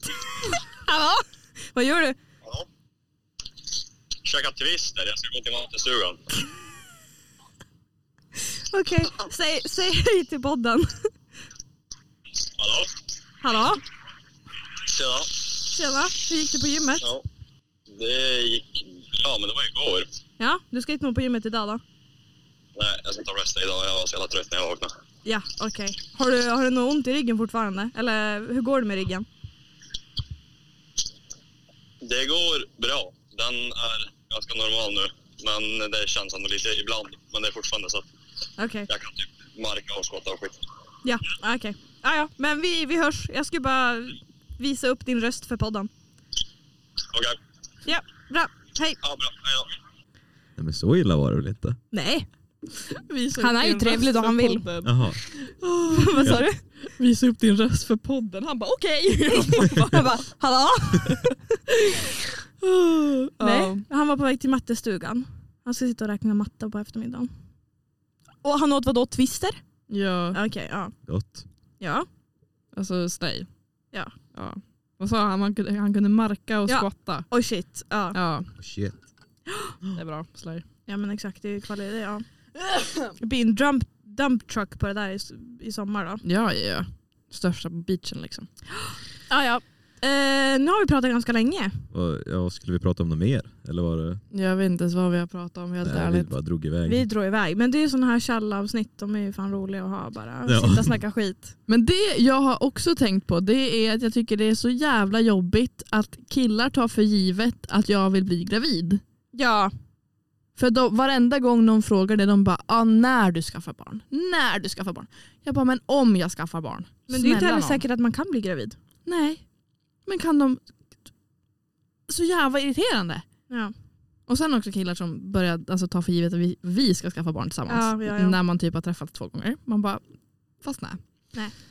Hallå? Vad gör du? Hallå? Käka Twister, jag ska gå till mattestugan. Okej, säg, säg hej till podden. Hallå? Hallå? Tjena. Tjena, hur gick det på gymmet? Ja. Det gick bra, men det var igår. Ja, du ska inte nog på gymmet idag då? Nej, jag ska inte rösta idag. Jag var så jävla trött när jag vaknade. Ja, okej. Har, du, har du något ont i ryggen fortfarande? Eller hur går det med ryggen? Det går bra. Den är ganska normal nu. Men det känns ändå lite ibland. Men det är fortfarande så att Okej. jag kan typ marka och skotta och skit. Ja, ah, okej. Ja, ja, men vi, vi hörs. Jag ska bara visa upp din röst för podden. Okej, Ja, bra. Hej. ja, bra. Hej då. Nej men så illa var det väl inte? Nej, Visa Han upp är ju din trevlig då röst han för vill. podden. Jaha. vad sa du? Visa upp din röst för podden. Han bara okej. Jag bara, hallå? Ja. Nej, han var på väg till mattestugan. Han ska sitta och räkna matta på eftermiddagen. Och han åt vadå? Twister? Ja, Okej, ja. Gott. Ja, alltså stay. Ja. ja. Vad sa han? Han kunde, han kunde marka och Ja. skotta. oj shit. Ja. Ja, Oh, shit. det är bra. Slay. ja men exakt, det är ju kvalitet. Ja. Det blir en dump, dump truck på det där i, i sommar då. Ja, ja, ja. Största på beachen liksom. Ah, Ja, ja. Eh, nu har vi pratat ganska länge. Vad- Ja, skulle vi prata om något mer? Eller var det? Jag vet inte ens vad vi har pratat om helt Nej, vi ärligt. bara drog iväg. Vi drar iväg. Men det är ju sådana här källavsnitt. De är ju fan roliga att ha bara. Ja. Sitta och snacka skit. Men det jag har också tänkt på det är att jag tycker det är så jävla jobbigt att killar tar för givet att jag vill bli gravid. Ja. För då, varenda gång någon frågar det, de bara ah, “när du skaffar barn, när du skaffar barn”. Jag bara “men om jag skaffar barn”. Men det är ju inte Snälla heller nån. säkert att man kan bli gravid. Nej. Men kan de... Så jävla irriterande. Ja. Och sen också killar som börjar alltså, ta för givet att vi, vi ska skaffa barn tillsammans. Ja, ja, ja. När man typ har träffats två gånger. Man bara, fast nej. Nej.